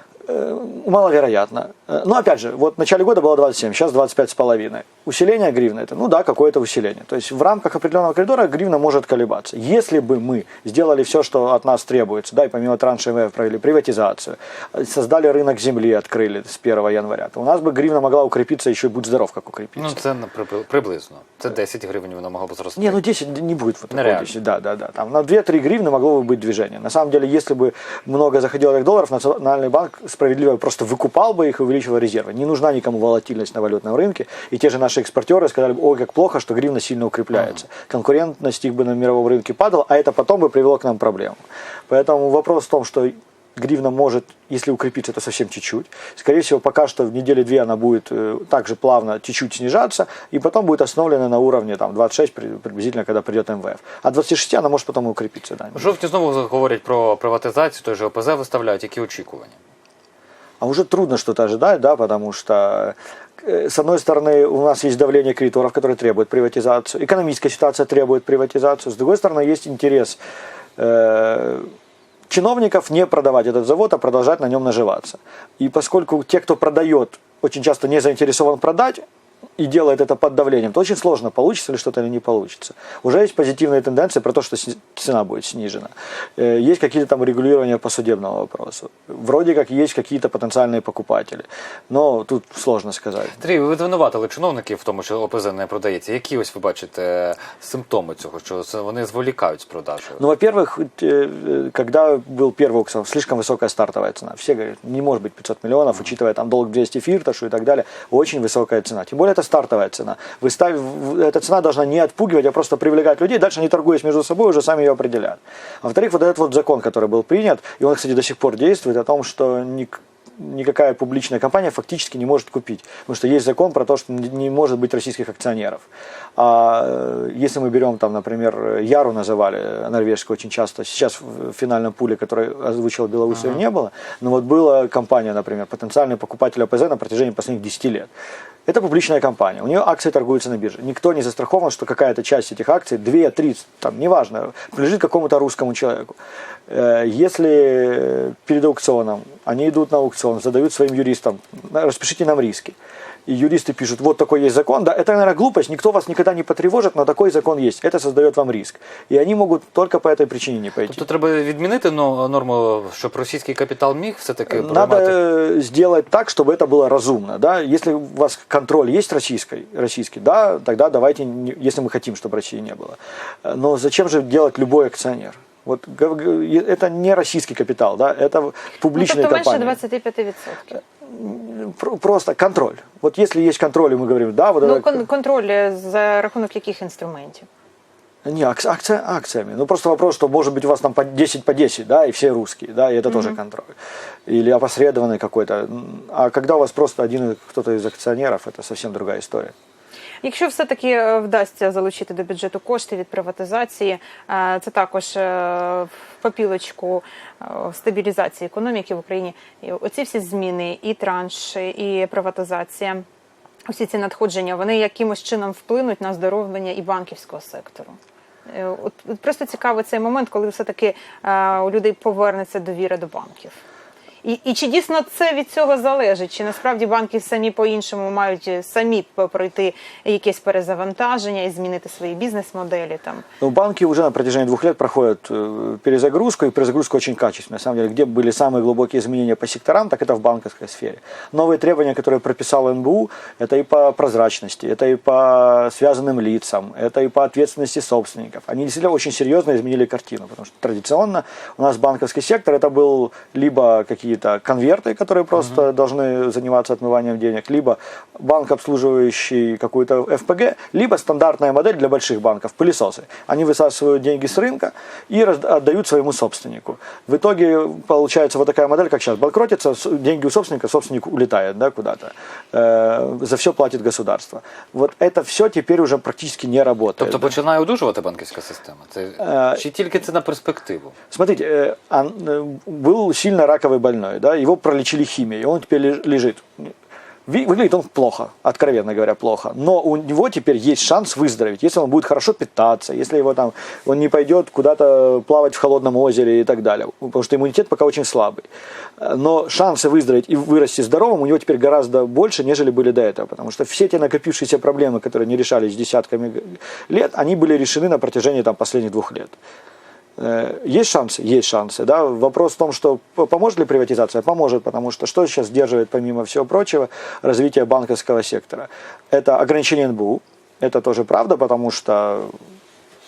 Маловероятно. Э, Но опять же, вот в начале года было 27, сейчас 25 с половиной. Усиление гривны это, ну да, какое-то усиление. То есть в рамках определенного коридора гривна может колебаться. Если бы мы сделали все, что от нас требуется, да, и помимо транша МВФ провели приватизацию, э, создали рынок земли, открыли с 1 января, то у нас бы гривна могла укрепиться еще и будь здоров, как укрепиться. Ну це приблизно. Це 10 гривень воно могло б зрости. Не, ну 10 не будет вот такого Нереально. 10. Да, да, да. Там на 2-3 гривны могло бы быть движение. На самом деле, если бы много заходило долларов, Национальный банк справедливо просто выкупал бы их и увеличивал резервы. Не нужна никому волатильность на валютном рынке. И те же наши экспортеры сказали бы, ой, как плохо, что гривна сильно укрепляется. Конкурентность их бы на мировом рынке падала, а это потом бы привело к нам проблему. Поэтому вопрос в том, что гривна может, если укрепиться, то совсем чуть-чуть. Скорее всего, пока что в неделе-две она будет э, также плавно чуть-чуть снижаться, и потом будет остановлена на уровне там, 26 приблизительно, когда придет МВФ. А 26 она может потом и укрепиться. Да. Жовті знову говорять про приватизацію, той же ОПЗ выставляют какие очікування? А уже трудно что-то ожидать, да, потому что э, с одной стороны у нас есть давление кредиторов, которые требуют приватизацию, экономическая ситуация требует приватизацию, с другой стороны есть интерес э, чиновников не продавать этот завод, а продолжать на нем наживаться. И поскольку те, кто продает, очень часто не заинтересован продать, и делает это под давлением, то очень сложно, получится ли что-то или не получится. Уже есть позитивные тенденции про то, что цена будет снижена. Э, есть какие-то там регулирования по судебному вопросу. Вроде как есть какие-то потенциальные покупатели, но тут сложно сказать. Андрій, ви винуватили чиновники в том що ОПЗ не продається. Які ось ви бачите симптоми цього, що вони зволікають з продажею? Ну, во-первых, э, когда был первый аукцион, слишком высокая стартовая цена. Все говорят, не может быть 500 миллионов, учитывая там долг 200 фирташу и так далее. Очень высокая цена. Тем более это стартовая цена. Вы ставь, в- эта цена должна не отпугивать, а просто привлекать людей. Дальше они, торгуясь между собой, уже сами ее определяют. А во-вторых, вот этот вот закон, который был принят, и он, кстати, до сих пор действует, о том, что ник- никакая публичная компания фактически не может купить. Потому что есть закон про то, что не может быть российских акционеров. А э, если мы берем, там, например, Яру называли, норвежскую очень часто, сейчас в финальном пуле, который озвучил Белоусов, не было, но вот была компания, например, потенциальный покупатель АПЗ на протяжении последних 10 лет. Это публичная компания, у нее акции торгуются на бирже. Никто не застрахован, что какая-то часть этих акций, 2, 3, там, неважно, принадлежит какому-то русскому человеку. Э, Если перед аукционом они идут на аукцион, задают своим юристам, «На- распишите нам риски и юристы пишут, вот такой есть закон, да, это, наверное, глупость, никто вас никогда не потревожит, но такой закон есть, это создает вам риск. и они могут только по этой причине не пойти. Тобто треба відмінити норму, щоб российский капитал миг, все-таки Надо сделать так, чтобы это было разумно. Да? Если у вас контроль есть российский, российский, да, тогда давайте, если мы хотим, чтобы России не было. Но зачем же делать любой акционер? Вот это не российский капитал, да, это Ну, публичные менше компании. 25%. Про- Просто контроль. Вот если есть контроль, и мы говорим, да, вот Ну, это- кон- контроль е, за рахунок яких інструментів? Не, акци- акция, акциями. Ну, просто вопрос, что может быть у вас там по 10 по 10, да, и все русские, да, и это тоже контроль. Или опосредованный какой-то. А когда у вас просто один кто-то из акционеров, это совсем другая история. Якщо все-таки е, вдасться залучити до бюджету кошти від приватизації, е, це також е, в попілочку стабілізації економіки в Україні. Оці всі зміни, і транш, і приватизація, усі ці надходження, вони якимось чином вплинуть на здоровлення і банківського сектору. От, просто цікавий цей момент, коли все-таки е, у людей повернеться довіра до банків. І і чи дійсно це від цього залежить? Чи насправді банки самі по-іншому мають самі пройти якесь перезавантаження і змінити свої бізнес-моделі? Там ну, банки вже на протяжении двох років проходять э, перезагрузку, і перезагрузку дуже качественно. На самом деле, де були самые глубокие изменения по секторам, так это в банковской сфере. Новые требования, которые прописал НБУ, это и по прозрачности, это и по связанным лицам, это и по ответственности собственников. Они действительно очень серьезно изменили картину, потому что традиционно у нас банковский сектор это был либо какие какие-то конверты, которые просто угу. должны заниматься отмыванием денег, либо банк, обслуживающий какую-то ФПГ, либо стандартная модель для больших банков, пылесосы. Они высасывают деньги с рынка и отдают своему собственнику. В итоге получается вот такая модель, как сейчас. Банкротится, деньги у собственника, собственник улетает да, куда-то. Э, за все платит государство. Вот это все теперь уже практически не работает. Тобто да? починає одужувати банковская система? Це, э, чи тільки це на перспективу? Смотрите, был сильно раковый больной да, его пролечили химией, он теперь леж- лежит. Выглядит он плохо, откровенно говоря, плохо. Но у него теперь есть шанс выздороветь, если он будет хорошо питаться, если его там, он не пойдет куда-то плавать в холодном озере и так далее. Потому что иммунитет пока очень слабый. Но шансы выздороветь и вырасти здоровым у него теперь гораздо больше, нежели были до этого. Потому что все те накопившиеся проблемы, которые не решались десятками лет, они были решены на протяжении там, последних двух лет. Э, Есть шансы? Есть шансы. Да? Вопрос в том, что поможет ли приватизация? Поможет, потому что что сейчас сдерживает, помимо всего прочего, развитие банковского сектора? Это ограничение НБУ. Это тоже правда, потому что